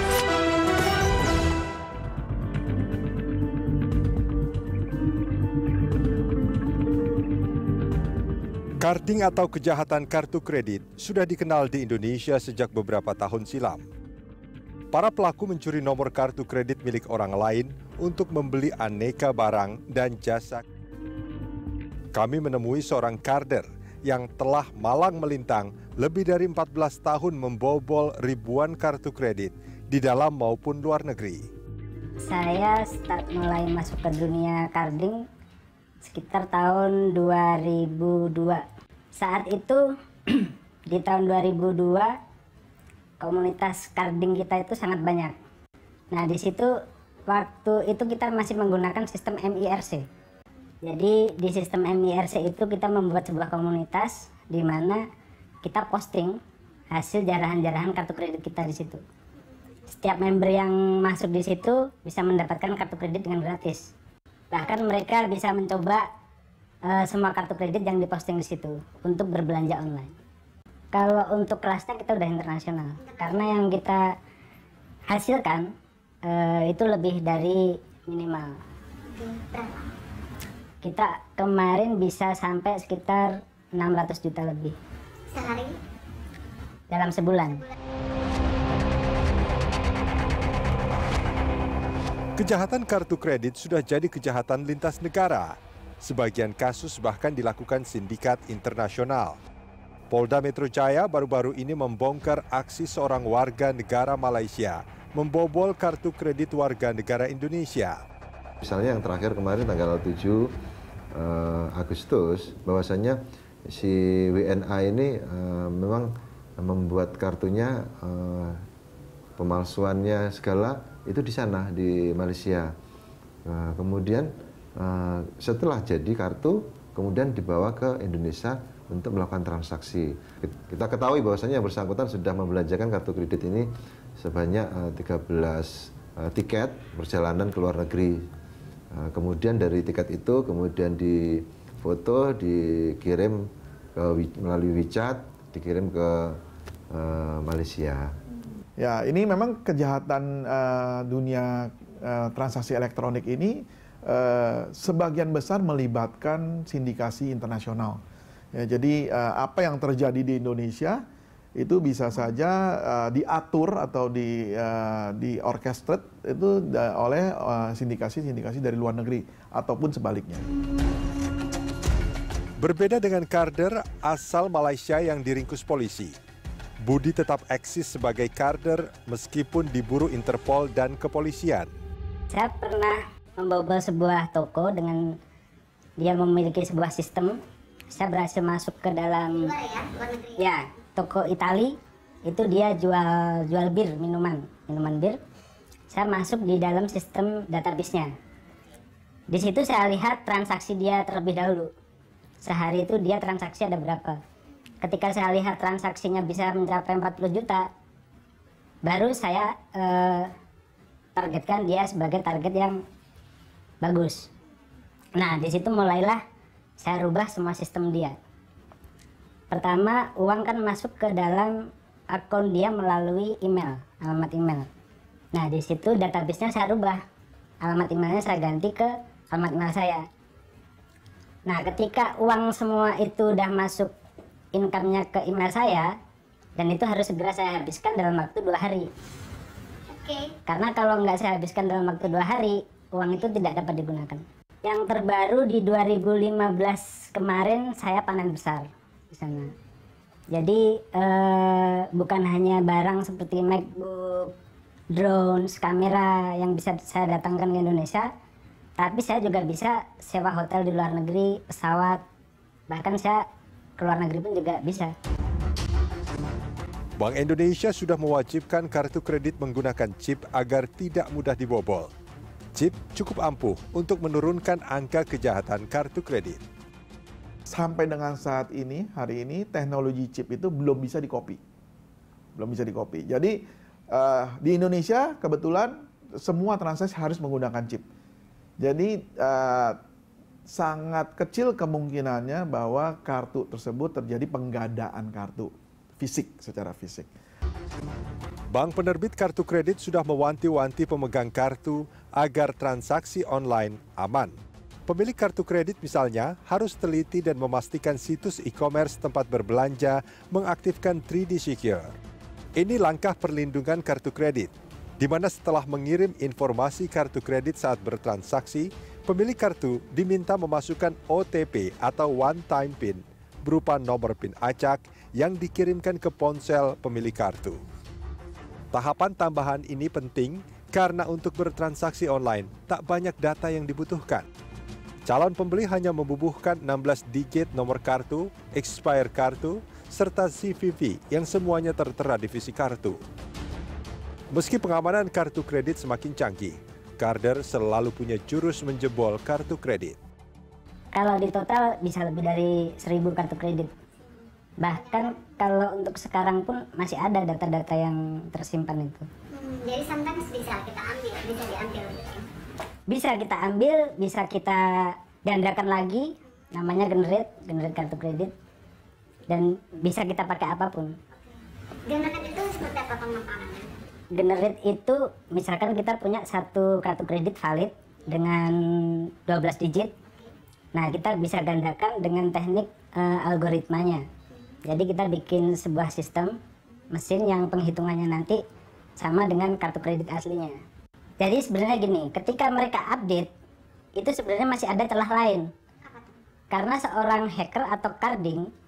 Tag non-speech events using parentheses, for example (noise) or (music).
Carding atau kejahatan kartu kredit sudah dikenal di Indonesia sejak beberapa tahun silam. Para pelaku mencuri nomor kartu kredit milik orang lain untuk membeli aneka barang dan jasa. Kami menemui seorang karder yang telah malang melintang lebih dari 14 tahun membobol ribuan kartu kredit di dalam maupun luar negeri. Saya start mulai masuk ke dunia carding sekitar tahun 2002 saat itu (clears throat) di tahun 2002 komunitas carding kita itu sangat banyak. Nah di situ waktu itu kita masih menggunakan sistem MIRC. Jadi di sistem MIRC itu kita membuat sebuah komunitas di mana kita posting hasil jarahan-jarahan kartu kredit kita di situ. Setiap member yang masuk di situ bisa mendapatkan kartu kredit dengan gratis. Bahkan mereka bisa mencoba uh, semua kartu kredit yang diposting di situ untuk berbelanja online. Kalau untuk kelasnya kita udah internasional karena yang kita hasilkan uh, itu lebih dari minimal. Kita kemarin bisa sampai sekitar 600 juta lebih. Sehari? Dalam sebulan. Kejahatan kartu kredit sudah jadi kejahatan lintas negara Sebagian kasus bahkan dilakukan sindikat internasional. Polda Metro Jaya baru-baru ini membongkar aksi seorang warga negara Malaysia membobol kartu kredit warga negara Indonesia. Misalnya yang terakhir kemarin tanggal 7 uh, eh, Agustus, bahwasannya si WNA ini uh, memang membuat kartunya uh, pemalsuannya segala itu di sana di Malaysia. Uh, kemudian Eh, setelah jadi kartu kemudian dibawa ke Indonesia untuk melakukan transaksi. Kita ketahui bahwasanya yang bersangkutan sudah membelanjakan kartu kredit ini sebanyak uh, 13 uh, tiket perjalanan ke luar negeri. Uh, kemudian dari tiket itu kemudian difoto, dikirim ke melalui WeChat, dikirim ke uh, Malaysia. Ya, ini memang kejahatan uh, dunia uh, transaksi elektronik ini Eh, sebagian besar melibatkan sindikasi internasional. Ya, jadi uh, apa yang terjadi di Indonesia itu bisa saja uh, diatur atau di uh, di orchestrate itu oleh sindikasi-sindikasi uh, dari luar negeri ataupun sebaliknya. Berbeda dengan karder asal Malaysia yang diringkus polisi, Budi tetap eksis sebagai karder meskipun diburu Interpol dan kepolisian. Saya pernah membobol sebuah toko dengan dia memiliki sebuah sistem. Saya berhasil masuk ke dalam ya, ya toko Itali itu dia jual jual bir minuman minuman bir. Saya masuk di dalam sistem database-nya. Di situ saya lihat transaksi dia terlebih dahulu. Sehari itu dia transaksi ada berapa. Ketika saya lihat transaksinya bisa mencapai 40 juta, baru saya eh, targetkan dia sebagai target yang bagus nah di situ mulailah saya rubah semua sistem dia pertama uang kan masuk ke dalam akun dia melalui email alamat email nah di situ database-nya saya rubah alamat emailnya saya ganti ke alamat email saya nah ketika uang semua itu udah masuk income-nya ke email saya dan itu harus segera saya habiskan dalam waktu dua hari. Oke. Okay. Karena kalau nggak saya habiskan dalam waktu dua hari, uang itu tidak dapat digunakan. Yang terbaru di 2015 kemarin saya panen besar di sana. Jadi eh, bukan hanya barang seperti MacBook, drones, kamera yang bisa saya datangkan ke Indonesia, tapi saya juga bisa sewa hotel di luar negeri, pesawat, bahkan saya ke luar negeri pun juga bisa. Bank Indonesia sudah mewajibkan kartu kredit menggunakan chip agar tidak mudah dibobol chip cukup ampuh untuk menurunkan angka kejahatan kartu kredit. Sampai dengan saat ini, hari ini teknologi chip itu belum bisa dikopi. Belum bisa dikopi. Jadi uh, di Indonesia kebetulan semua transaksi harus menggunakan chip. Jadi uh, sangat kecil kemungkinannya bahwa kartu tersebut terjadi penggadaan kartu fisik secara fisik. Bank penerbit kartu kredit sudah mewanti-wanti pemegang kartu agar transaksi online aman. Pemilik kartu kredit misalnya harus teliti dan memastikan situs e-commerce tempat berbelanja mengaktifkan 3D Secure. Ini langkah perlindungan kartu kredit, di mana setelah mengirim informasi kartu kredit saat bertransaksi, pemilik kartu diminta memasukkan OTP atau One Time PIN berupa nomor PIN acak yang dikirimkan ke ponsel pemilik kartu. Tahapan tambahan ini penting karena untuk bertransaksi online tak banyak data yang dibutuhkan. Calon pembeli hanya membubuhkan 16 digit nomor kartu, expire kartu, serta CVV yang semuanya tertera di visi kartu. Meski pengamanan kartu kredit semakin canggih, Carder selalu punya jurus menjebol kartu kredit. Kalau di total bisa lebih dari 1000 kartu kredit. Bahkan kalau untuk sekarang pun masih ada data-data yang tersimpan itu. Hmm, jadi sometimes bisa kita ambil, bisa diambil bisa kita ambil, bisa kita gandakan lagi, namanya generate, generate kartu kredit, dan bisa kita pakai apa pun. Gandakan itu seperti apa pemaparannya? Generate itu misalkan kita punya satu kartu kredit valid dengan 12 digit, nah kita bisa gandakan dengan teknik uh, algoritmanya. Jadi kita bikin sebuah sistem mesin yang penghitungannya nanti sama dengan kartu kredit aslinya. Jadi sebenarnya gini, ketika mereka update, itu sebenarnya masih ada celah lain. Karena seorang hacker atau carding